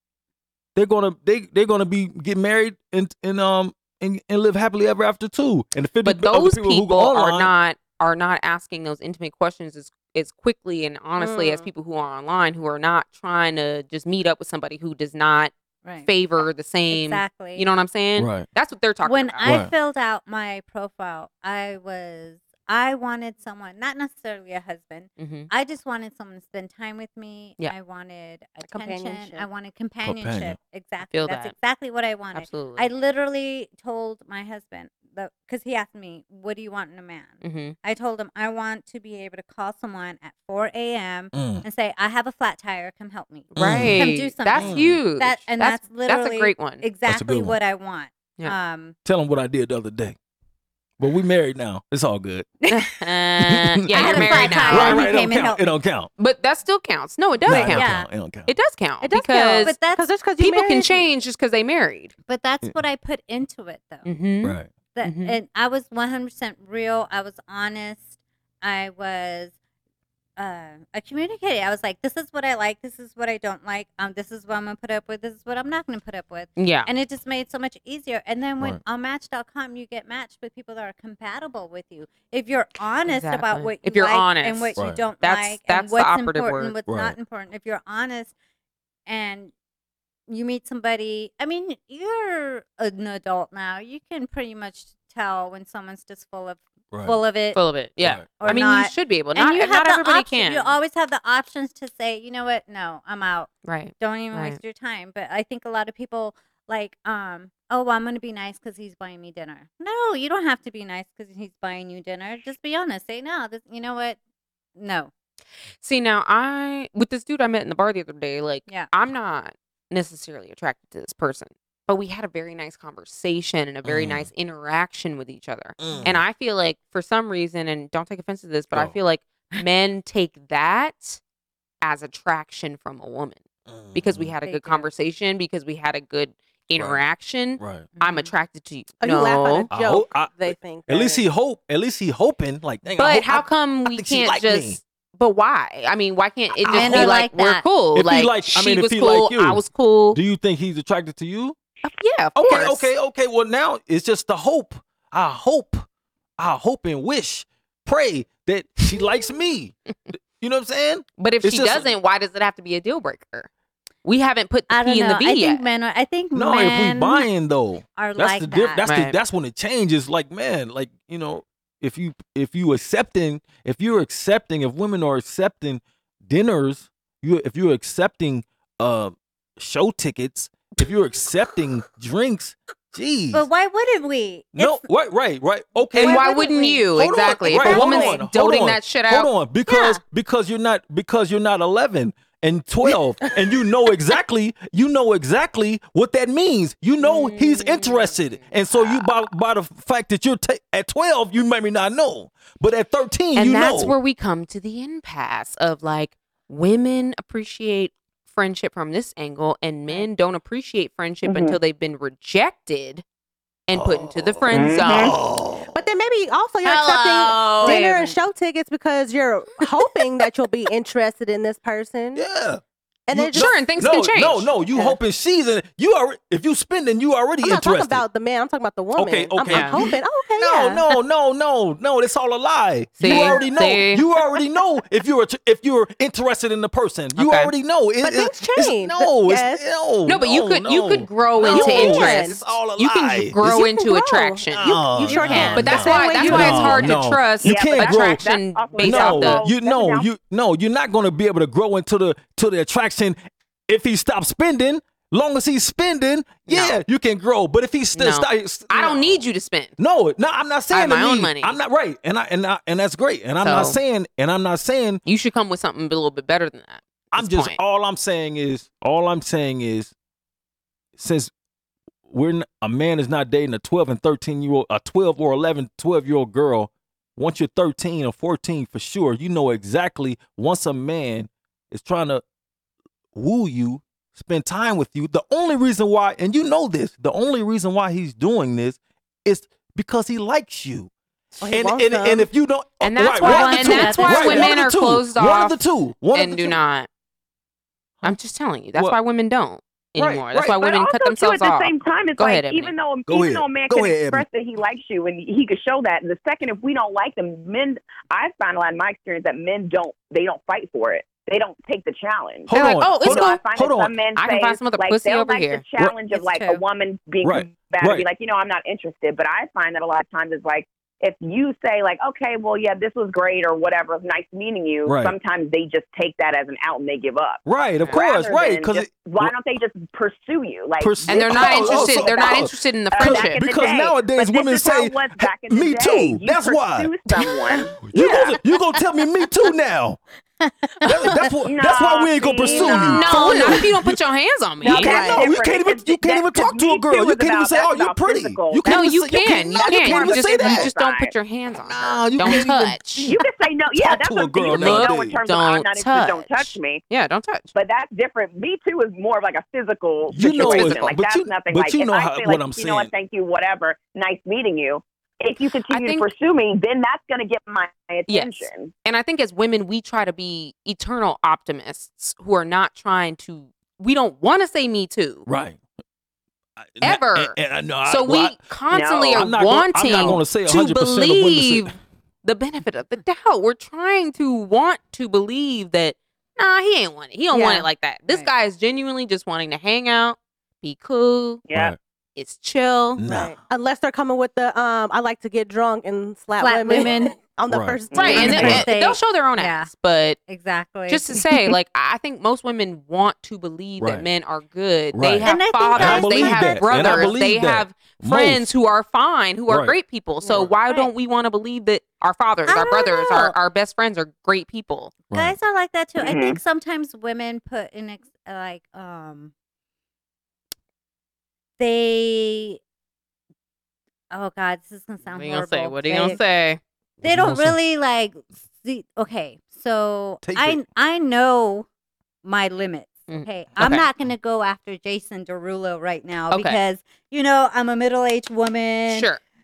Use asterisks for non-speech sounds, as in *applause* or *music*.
they're gonna they they're gonna be get married and and um and, and live happily ever after too and the 50 But b- other those people, people, who go online, are not are not asking those intimate questions as as quickly and honestly as Mm. people who are online who are not trying to just meet up with somebody who does not Right. favor the same. Exactly. You know what I'm saying? right That's what they're talking when about. I Right. filled out my profile, I was I wanted someone, not necessarily a husband. Mhm. I just wanted someone to spend time with me. Yeah. I wanted attention. companionship. I wanted companionship. Companion. Exactly. feel That's that. exactly what I wanted. Absolutely. I literally told my husband because he asked me, "What do you want in a man?" mm-hmm. Mm. I told him I want to be able to call someone at 4 a.m. Mm. and say, "I have a flat tire. Come help me." Mm. Right. Come do That's something. huge. That and that's, literally that's a great one. exactly one. what I want. Yeah. Um, tell them what i did the other day but we married now it's all good Uh, *laughs* yeah, I you're had a married flat now. tire. right he right it came don't and count helped it don't count But that still counts. No, it does No, Right. it count. don't Yeah. count it don't count It does count It does count, because but that's Because just because you people can married- change just because they married. But that's Yeah. Mm. what I put into it, though. Mm-hmm. right That, Mhm. And I was 100% real. I was honest. I was, uh, I communicated. I was like, this is what I like. This is what I don't like. Um, this is what I'm going to put up with. This is what I'm not going to put up with. Yeah. And it just made it so much easier. And then when Right. on Match.com, you get matched with people that are compatible with you. If you're honest about Exactly. what you If you're like honest. and what you Right. don't That's- like, that's and the what's operative important, word. what's Right. not important. If you're honest and you meet somebody i mean you're an adult now you can pretty much tell when someone's just full of right full of it Full of it. Yeah. Right. or I mean, not you should be able. and Not, you have not the everybody option- can. you always have the options to say you know what no i'm out right. don't even Right. waste your time but i think a lot of people like um oh well, i'm gonna be nice because he's buying me dinner no you don't have to be nice because he's buying you dinner just be honest say no this you know what no See now, I with this dude I met in the bar the other day, like Yeah. I'm not necessarily attracted to this person, but we had a very nice conversation and a very Mm. nice interaction with each other. And I feel like for some reason, and don't take offense to this, but I Oh. feel like men take that as attraction from a woman Mm. because we had a They good do. conversation, because we had a good interaction. right. I'm Mhm. attracted to you. Oh, no. you laugh at I a joke. hope- I- they think. At that least it- he hope. At least he hoping. Like, dang, I but hope- how I- come I we think she can't liked me. just? But why? I mean, why can't it just Men be are like, like we're that. cool? If he like liked- I she mean, if was he cool, liked you, I was cool. Do you think he's attracted to you? Uh, yeah, of Okay, course. Oh, okay, okay. Well, now it's just the hope. I hope, I hope and wish, pray that she likes *laughs* me. you know what I'm saying? But if It's she just- doesn't, why does it have to be a deal breaker? We haven't put the i don't P in know the V i yet. think men are i think No, if men we buying though, are that's like the that diff- that's the Right. that's when it changes. Like, man, like you know, if you if you accepting, if you're accepting, if women are accepting dinners, you if you're accepting uh show tickets, if you're accepting drinks, geez. but why wouldn't we no, It's- right, right, right. Okay, and why why wouldn't wouldn't we? you? Hold on, exactly. right, if a hold woman's on, hold doting on, that shit out, Hold on, because Yeah. because you're not because you're not 11 *laughs* and 12, and you know exactly you know exactly what that means. You know he's Mm. interested, and so you by by the fact that you're ta- at 12, you maybe not know, but at 13, and you that's know. where we come to the impasse of like women appreciate friendship from this angle, and men don't appreciate friendship Mm-hmm. Mhm. until they've been rejected and put into the friend Mhm. zone. oh, But then maybe also you're accepting Hello. dinner and show tickets because you're hoping that you'll *laughs* be interested in this person. yeah. And You- then just Sure, and things no, can change. no, no. You Yeah. hoping she's in. You are. If you spending, you already I'm not interested. talking about the man. I'm talking about the woman. Okay, I'm- okay. I'm, hoping. Oh, okay. No, yeah. no, no, no, no. That's all a lie. you See? already know. See? You already know if you're if you're interested in the person. You Okay. already know. It, But it- things it's- change. No, Yes. it's, no, No, but you could you could grow no. into You can. interest. It's all a you can lie. grow You can into grow. attraction. No, you sure no, can. But that's no. why way that's you- why it's No, hard no. to trust You Yeah, but can't that's grow. also- attraction that's also based down- off no, the also- you that's no, down- you no, you're not gonna be able to grow into the to the attraction if he stops spending. Long as he's spending, yeah, you can grow. But if he still No. starts, I don't need you to spend. No, no, I'm not have saying to my own leave. money. I'm not right, and I and I, and that's great. And I'm not So- saying, and I'm not saying You should come with something a little bit better than that. I'm this just point. all I'm saying is all I'm saying is since we're n- a man is not dating a 12 and 13 year old a 12 or 11 12 year old girl once you're 13 or 14 for sure you know exactly once a man is trying to woo you spend time with you the only reason why and you know this the only reason why he's doing this is because he likes you Oh, he and wants and, them. and if you don't oh, And that's right, why- one of the and two. that's why Right, one women of the are two. closed one off of the two one of and the do two. not. I'm just telling you. That's Well- why women don't Right, anymore. That's right. why women but cut also, themselves too, at off. the same time, it's Go like ahead, Ebony. even though Go even ahead. though a man Go can ahead, express that he likes you and he could show that, and the second if we don't like them, men I find a lot in my experience that men don't they don't fight for it. They don't take the challenge. Hold They're on. like, "Oh, it's hold So I on. cool. find Hold that on. some men I can say, find some other like, pussy they'll over like here. The challenge of It's like true. a woman being Right, bad to right. be like, you know, I'm not interested. But I find that a lot of times it's like if you say like, okay, well, yeah, this was great or whatever, nice meeting you. Right. Sometimes they just take that as an out and they give up. Right, of course, Rather right, than because just- why don't they just pursue you? Like Pursue- And they're not Oh, oh, interested. so- they're not oh. interested in the uh, Because- back in friendship. the because day. nowadays But this women is how say, it was back in the "Me day. too." You That's why. pursue *laughs* someone. you Yeah. gonna, you gonna tell me me too now. That- that's what. that's why we ain't gonna No, see, pursue no. you. no, For not real. if you don't put your hands on me. No, You that's can't, no, you different. can't even It's- you can't even that's- talk to a Me Too girl. You is can't even about- say, that's "Oh, you're about pretty." physical. You No, can't you even can. say- You no, you can. can't You even just say you that. just don't put your hands on Nah, her. you can't Don't even- touch. You can say no. Yeah, Talk that's to a what girl you can say no nowadays. in terms of I'm not Don't interested. Don't touch. touch me. Yeah, don't touch. But that's different. Me too is more of like a physical You know situation. it- like but that's you- nothing but like you if know I how- say, like, what I'm you know what, saying. thank you, whatever, nice meeting you. If you continue think- to pursue me, then that's gonna get my Yes. attention. and I think as women, we try to be eternal optimists who are not trying to. We don't want to say "me too," Right. I- Ever. And, and I know. I- so we well, I- constantly No. are I'm not gonna- I'm not wanting gonna say to 100% of women say- believe the benefit of the doubt. We're trying to want to believe that nah, he ain't want it. He don't want Yeah. it like that. This Right. guy is genuinely just wanting to hang out, be cool, Yeah. Right. it's chill. Nah. Unless they're coming with the um, I like to get drunk and slap, Slap women. *laughs* on the Right. first date. Right. And Right. they- Right. they'll show their own Yeah. ass. But Exactly. just *laughs* to say, like, I I think most women want to believe Right. that men are good. They Right. have And I think I fathers, they believe have that. And I brothers, believe they that. have friends who are fine, who are Right. great people. So Right. why Right. don't we want to believe that our fathers, I our don't brothers, know. our, our best friends are great people? Right. guys are like that too. I Mhm. think sometimes women put in ex- like um they oh god, this is gonna sound What are you gonna horrible. say? What are you They- gonna say? They don't What you gonna say? really like see. Okay, so Take I it. I know my limits. Mm, Okay, I'm okay. not gonna go after Jason Derulo right now Okay. because you know I'm a middle aged woman. Sure.